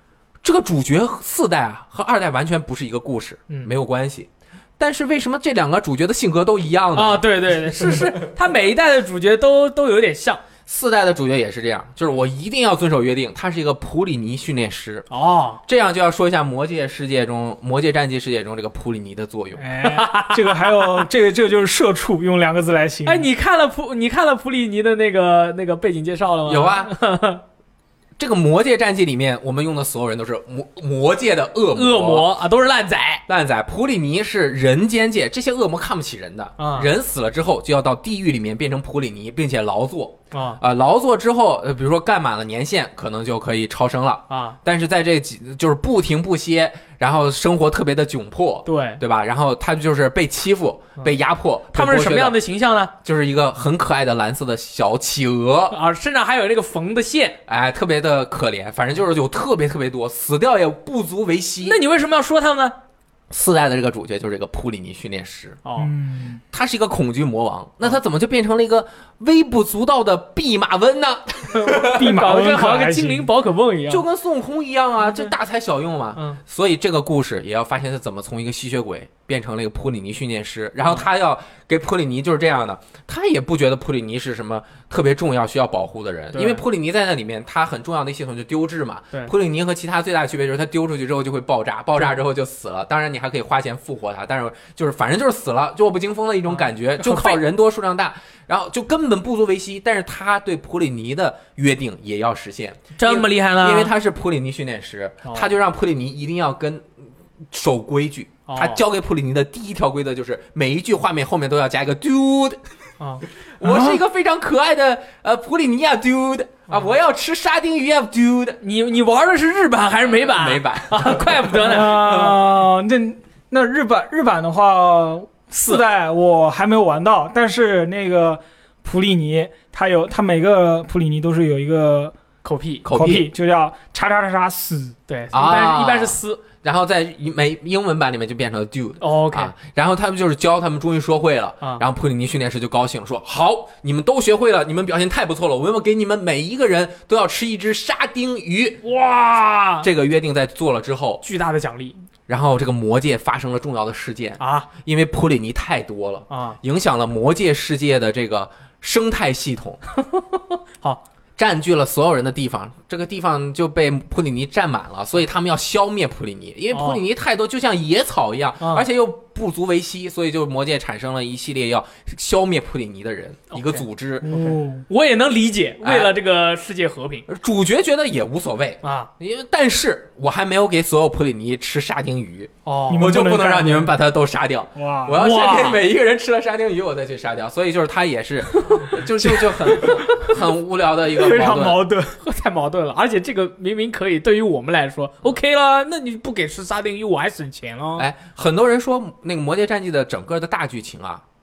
这个主角四代啊和二代完全不是一个故事，嗯没有关系。但是为什么这两个主角的性格都一样呢？啊，对对对，是是，他每一代的主角都都有点像四代的主角也是这样，就是我一定要遵守约定，他是一个普里尼训练师。哦，这样就要说一下《魔界世界》中，《魔界战记》世界中这个普里尼的作用。哎，这个还有这个这个就是社畜，用两个字来形容。哎，你看了普你看了普里尼的那个那个背景介绍了吗？有，啊，这个《魔界战记》里面，我们用的所有人都是魔魔界的恶魔。恶魔啊，都是烂仔，烂仔普里尼是人间界，这些恶魔看不起人的。啊人死了之后就要到地狱里面变成普里尼，并且劳作。啊啊、劳作之后，呃，比如说干满了年限，可能就可以超生了。啊，但是在这几就是不停不歇，然后生活特别的窘迫，对，对吧？然后他们就是被欺负、嗯被压迫。他们是什么样的？的形象呢？就是一个很可爱的蓝色的小企鹅，啊，身上还有那个缝的线，哎，特别的可怜，反正就是有特别特别多，死掉也不足为惜那。你为什么要说他们呢？四代的这个主角就是这个普里尼训练师，哦，嗯，他是一个恐惧魔王，那他怎么就变成了一个微不足道的弼马温呢？弼嗯马搞得温跟可好像还跟精行灵宝可梦一样，就跟孙悟空一样啊，这大材小用嘛。嗯所以这个故事也要发现他怎么从一个吸血鬼变成了一个普里尼训练嗯师，然后他要给普里尼就是这样的，他也不觉得普里尼是什么特别重要需要保护的人，对因为普里尼在那里面他很重要的一系统就丢掷嘛对。普里尼和其他最大的区别就是他丢出去之后就会爆炸，爆炸之后就死了。当然你还可以花钱复活他，但是就是反正就是死了，就弱不禁风的一种感 觉，就靠人多数量大，然后就根本不足为惜。但是他对普里尼的约定也要实现。这么厉害呢？因为他是普里尼训练师啊哦，他就让普里尼一定要跟守规矩。哦他教给普里尼的第一条规则就是每一句画面后面都要加一个 dude。啊 我是一个非常可爱的呃普里尼亚 dude 哦啊，我要吃沙丁鱼呀 dude。你你玩的是日版还是美版？美版。啊， 怪不得嗯呢。啊，哦那那日版日版的话，四代我还没有玩到，但是那个普里尼，它有它每个普里尼都是有一个口癖，口拷癖屁，就叫叉叉叉叉死。对，一啊般是一般是撕。然后在美英文版里面就变成了 dude。哦 OK，啊，然后他们就是教他们，终于说会了。啊然后普里尼训练师就高兴了，说：“好，你们都学会了，你们表现太不错了，我们给你们每一个人都要吃一只沙丁鱼。哇，”这个约定在做了之后，巨大的奖励然后这个魔界发生了重要的事件，啊因为普里尼太多了，啊！影响了魔界世界的这个生态系统。好，占据了所有人的地方，这个地方就被普里尼占满了，所以他们要消灭普里尼，因为普里尼太多，就像野草一样，嗯而且又不足为惜，所以就魔界产生了一系列要消灭普里尼的人，一个 OK 组织。哦，我也能理解，哎为了这个世界和平主角觉得也无所谓，啊，因为但是我还没有给所有普里尼吃沙丁鱼，哦你们我就不能不能干让你们把它都杀掉。哇，我要先给哇每一个人吃了沙丁鱼，我再去杀掉，所以就是他也是， 就就就很很无聊的一个非矛常盾。矛盾。太矛盾了，而且这个明明可以对于我们来说 OK 啦，那你不给吃沙丁鱼，我还省钱了。嗯哎，很多人说那个《魔界战记》的整个的大剧情啊，